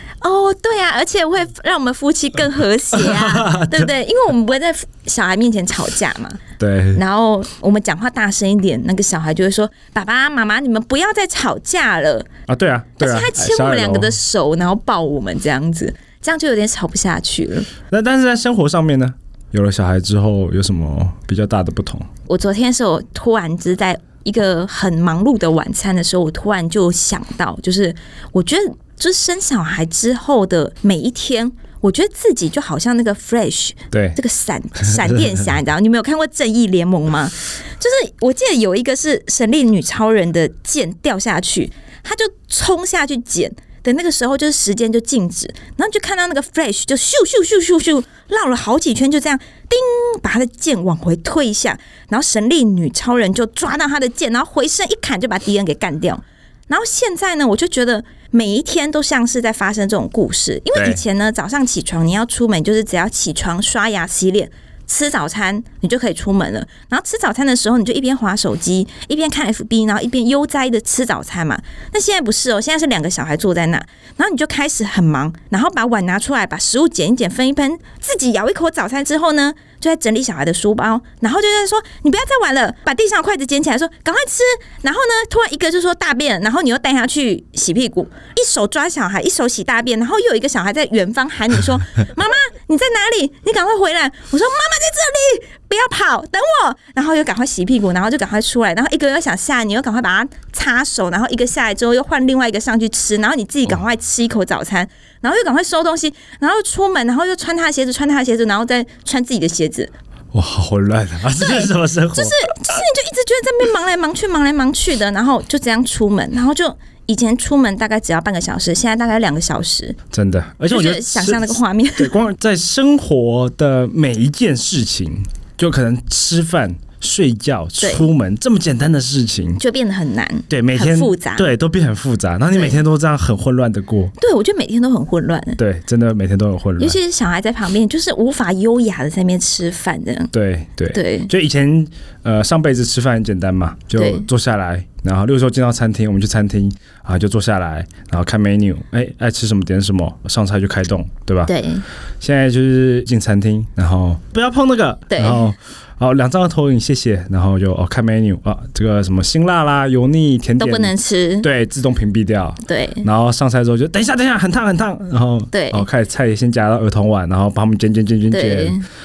哦，对啊，而且会嗯让我们夫妻更和谐 啊，对不对？因为我们不会在小孩面前吵架嘛，对，然后我们讲话大声一点，那个小孩就会说：“爸爸妈妈，你们不要再吵架了。啊，对啊，对啊而且他，牵我们两个的手，然后抱我们这样子，这样就有点吵不下去了。那但是在生活上面呢，有了小孩之后有什么比较大的不同？我昨天是我突然之在一个很忙碌的晚餐的时候，我突然就想到，就是我觉得，就是生小孩之后的每一天，我觉得自己就好像那个 Flash 对这个闪闪电侠，你知道？你们有看过《正义联盟》吗？就是我记得有一个是神力女超人的剑掉下去，她就冲下去捡。的那个时候，就是时间就静止，然后就看到那个 Flash 就咻咻咻咻咻绕了好几圈，就这样叮，把他的剑往回推一下，然后神力女超人就抓到他的剑，然后回身一砍就把敌人给干掉。然后现在呢，我就觉得每一天都像是在发生这种故事，因为对以前呢，早上起床你要出门，就是只要起床、刷牙、洗脸。吃早餐，你就可以出门了。然后吃早餐的时候，你就一边划手机，一边看 FB，然后一边悠哉的吃早餐嘛。那现在不是哦，现在是两个小孩坐在那，然后你就开始很忙，然后把碗拿出来，把食物捡一捡，分一分，自己咬一口早餐之后呢，就在整理小孩的书包，然后就在说你不要再玩了，把地上的筷子捡起来说赶快吃。然后呢，突然一个就说大便，然后你又带他去洗屁股，一手抓小孩，一手洗大便，然后又有一个小孩在远方喊你说妈妈你在哪里？你赶快回来！我说妈妈在这里，不要跑，等我，然后又赶快洗屁股，然后就赶快出来，然后一个又想吓你，又赶快把它擦手，然后一个下来之后又换另外一个上去吃，然后你自己赶快吃一口早餐，然后又赶快收东西，然后出门，然后又穿他的鞋子，穿他的鞋子，然后再穿自己的鞋子，哇，好混乱 啊！这是什么生活？就是就是你就一直觉得在那边忙来忙去，忙来忙去的，然后就这样出门，然后就以前出门大概只要半个小时，现在大概两个小时，真的，而且我觉就得是想象那个画面。对，光在生活的每一件事情，就可能吃饭、睡觉、对出门这么简单的事情，就变得很难，对，每天很复杂对，都变很复杂。然后你对每天都这样很混乱的过，对我觉得每天都很混乱，对，真的每天都很混尤乱。其是小孩在旁边，就是无法优雅的在那边吃饭这样。对对，对，就以前呃上辈子吃饭很简单嘛，就对坐下来，然后例如说进到餐厅，我们去餐厅啊就坐下来，然后看 menu，哎爱吃什么点什么，上菜就开动，对吧？对，现在就是进餐厅，然后不要碰那个，对然后好两张投影，谢谢，然后就哦看 menu 啊，这个什么辛辣啦、油腻、甜都点不能吃。对自动屏蔽掉。对然后上菜之后就等一下，等一下，很烫很烫。然后对哦，开始菜先夹到儿童碗，然后把他们煎煎煎煎对煎，，